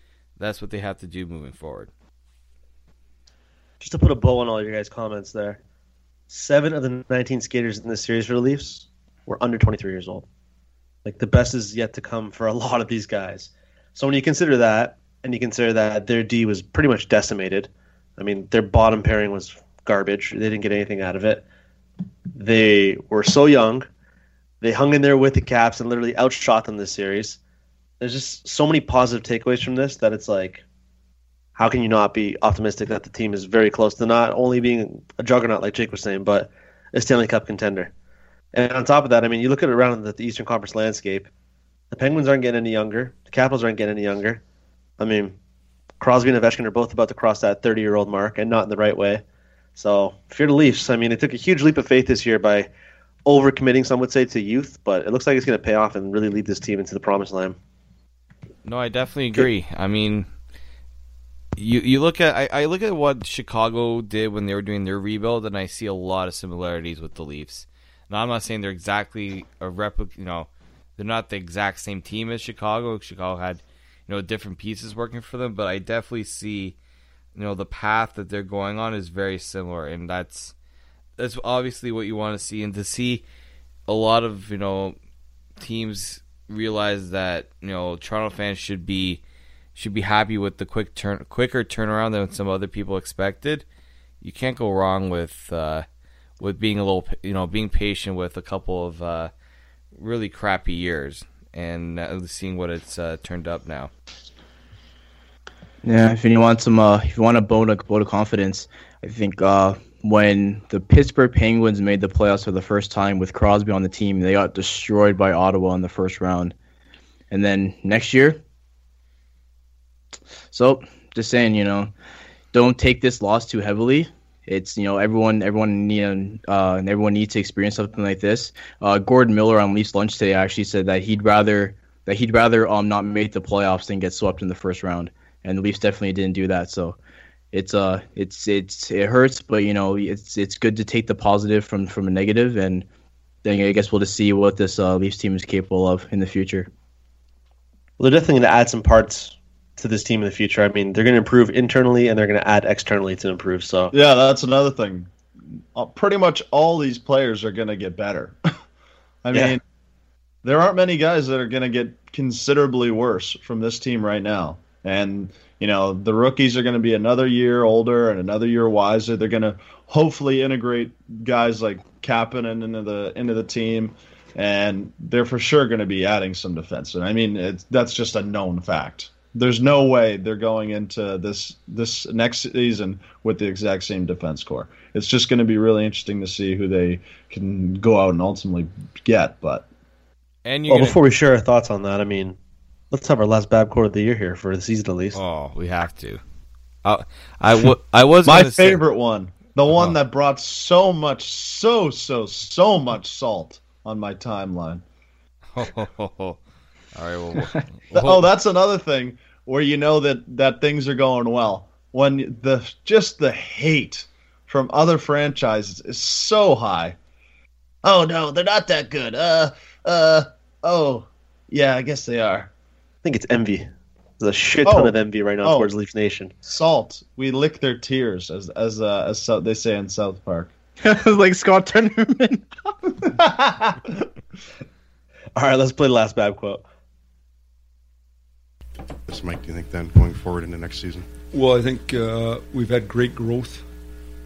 that's what they have to do moving forward. Just to put a bow on all your guys' comments there, seven of the 19 skaters in this series for the Leafs were under 23 years old. Like the best is yet to come for a lot of these guys. So when you consider that, and you consider that their D was pretty much decimated I mean, their bottom pairing was garbage. They didn't get anything out of it. They were so young. They hung in there with the Caps and literally outshot them this series. There's just so many positive takeaways from this that it's like, how can you not be optimistic that the team is very close to not only being a juggernaut, like Jake was saying, but a Stanley Cup contender? And on top of that, I mean, you look at it around the Eastern Conference landscape. The Penguins aren't getting any younger. The Capitals aren't getting any younger. I mean, Crosby and Ovechkin are both about to cross that 30 year old mark and not in the right way. So fear the Leafs, I mean, it took a huge leap of faith this year by overcommitting, some would say, to youth, but it looks like it's going to pay off and really lead this team into the promised land. No, I definitely agree. I mean, you you look at I, I look at what Chicago did when they were doing their rebuild, and I see a lot of similarities with the Leafs. Now, I'm not saying they're exactly a replica. You know, they're not the exact same team as Chicago. Chicago had know different pieces working for them, but I definitely see you know the path that they're going on is very similar, and that's that's obviously what you want to see, and to see a lot of you know teams realize that you know Toronto fans should be should be happy with the quick turn quicker turnaround than some other people expected. You can't go wrong with uh, with being a little you know being patient with a couple of uh, really crappy years and uh, seeing what it's uh, turned up now. Yeah, if you want some, uh, if you want a vote of, vote of confidence, I think uh, when the Pittsburgh Penguins made the playoffs for the first time with Crosby on the team, they got destroyed by Ottawa in the first round, and then next year. So, just saying, you know, don't take this loss too heavily It's you know everyone everyone need, uh, and everyone needs to experience something like this. Uh, Gordon Miller on Leafs lunch today actually said that he'd rather that he'd rather um not make the playoffs than get swept in the first round, and the Leafs definitely didn't do that. So it's uh it's it's it hurts, but you know it's it's good to take the positive from from a negative, and then I guess we'll just see what this uh, Leafs team is capable of in the future. Well, they're definitely going to add some parts to this team in the future. I mean, they're going to improve internally and they're going to add externally to improve. So yeah, that's another thing. Uh, pretty much all these players are going to get better. I mean, there aren't many guys that are going to get considerably worse from this team right now. And you know, the rookies are going to be another year older and another year wiser. They're going to hopefully integrate guys like Kapanen into the into the team, and they're for sure going to be adding some defense. And I mean, that's just a known fact there's no way they're going into this this next season with the exact same defense core. It's just going to be really interesting to see who they can go out and ultimately get. But and well, gonna... before we share our thoughts on that, I mean, let's have our last Bab core of the year here for the season at least. Oh, we have to. I I, w- I was my favorite say... one, the one uh-huh. that brought so much, so so so much salt on my timeline. All right. Well, we'll, oh, that's another thing where you know that that things are going well when the just the hate from other franchises is so high. Oh no, they're not that good. Uh, uh, oh, yeah, I guess they are. I think it's envy. There's a shit ton oh, of envy right now oh, towards Leaf Nation. Salt. We lick their tears, as as uh, as they say in South Park. like Scott Tenorman. All right, let's play the last bad quote. This Mike, do you think then going forward into next season? Well, I think uh, we've had great growth